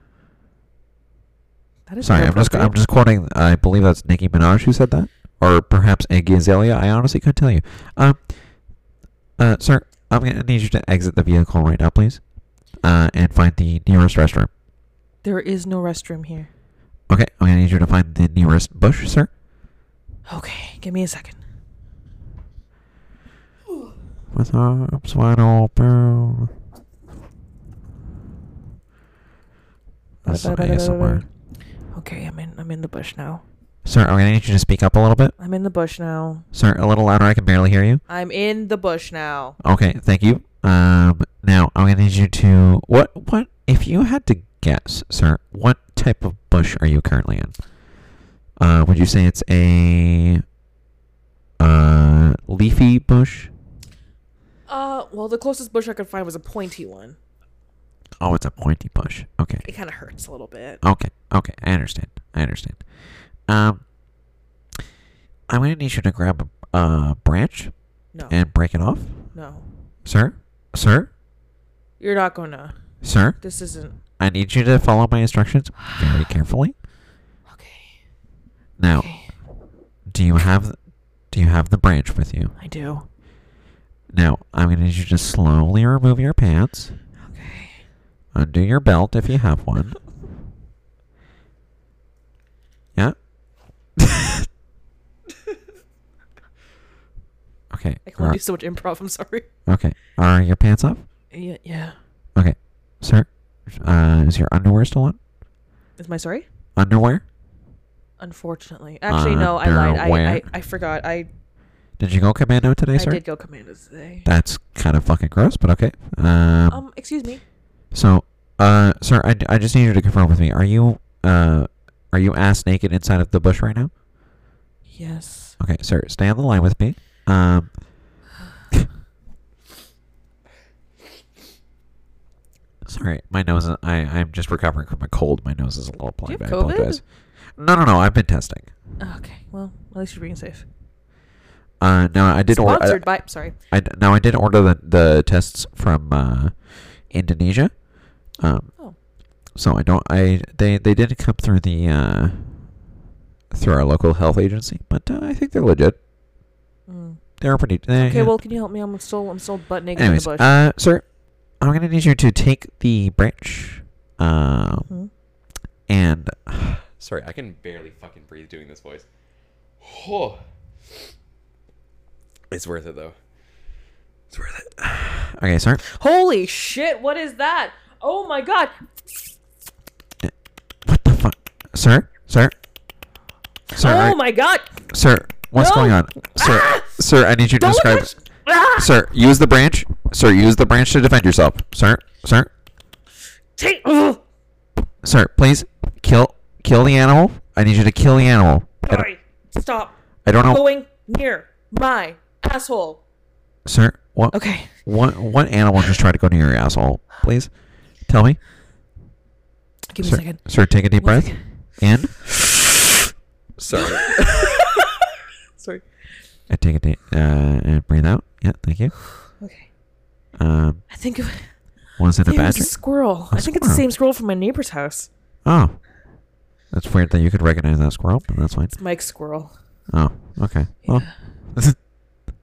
That is Sorry, I'm just I'm inappropriate. just quoting. I believe that's Nicki Minaj who said that, or perhaps Iggy Azalea. I honestly couldn't tell you. Um, uh, sir, I'm gonna need you to exit the vehicle right now, please, uh, and find the nearest restroom. There is no restroom here. Okay, I'm gonna need you to find the nearest bush, sir. Okay, give me a second. With arms wide open. That's some ASMR. Okay, I'm in. I'm in the bush now. Sir, I'm gonna need you to speak up a little bit. I'm in the bush now. Sir, a little louder. I can barely hear you. I'm in the bush now. Okay, thank you. Um, now I'm gonna need you to what what if you had to guess, sir, what type of bush are you currently in? Uh, would you say it's a uh leafy bush? Uh, well, the closest bush I could find was a pointy one. Oh, it's a pointy bush. Okay. It kind of hurts a little bit. Okay. Okay. I understand. I understand. Um, I'm gonna need you to grab a uh, branch No, and break it off, no, sir. Sir, you're not gonna. sir. This isn't I need you to follow my instructions very carefully. okay. Now, Okay, do you have do you have the branch with you? I do. Now, I'm gonna need you to slowly remove your pants, Okay. undo your belt if you have one. Yeah. okay. I can only are- do so much improv. I'm sorry. okay. Are your pants off? Yeah, yeah. Okay, sir. Uh, is your underwear still on? Is my sorry? Underwear? Unfortunately, Uh, actually, no. I lied. I, I, Underwear. I forgot. I Did you go commando today, I sir? did go commando today. That's kind of fucking gross, but okay. Um, Um, excuse me. so, uh, sir, I, I just need you to confirm with me. Are you uh, are you ass naked inside of the bush right now? Yes. Okay, sir, stay on the line with me. Um, sorry, my nose. Is, I I'm just recovering from a cold. My nose is a little you plugged. have I COVID? apologize. No, no, no. I've been testing. Okay. Well, at least you're being safe. Uh, no, I did order. Sponsored by. Sorry. I d- now I did order the, the tests from uh, Indonesia, um, Oh. so I don't. I they they did come through the uh, through our local health agency, but uh, I think they're legit. Mm. They're pretty. They, Okay. yeah. Well, can you help me? I'm still I'm still butt naked Anyways, in the bush. uh, sir, I'm gonna need you to take the branch, um, Hmm? and Sorry, I can barely fucking breathe doing this voice. Oh. It's worth it though. it's worth it. okay, sir. Holy shit! What is that? Oh my god! What the fuck, sir? Sir, sir, oh I- my god! sir, what's No. going on, sir? Ah! Sir, I need you to Don't look describe. at- Ah! Sir, use the branch. Sir, use the branch to defend yourself. Sir, sir, Take. Ugh. sir, please kill kill the animal. I need you to kill the animal. I don't, Sorry. Stop I don't know, going near my asshole. sir. What Okay. what what animal just tried to go near your asshole? Please tell me. Give me a Sir, second. sir take a deep breath. In Sorry. Sorry. and take a deep uh, and breathe out. Yeah, thank you. Okay. Um, I think of. was it a It was a badger? squirrel. A I think it's the squirrel. same squirrel from my neighbor's house. Oh, that's weird that you could recognize that squirrel, but that's fine. It's Mike's squirrel. Oh, okay. Well,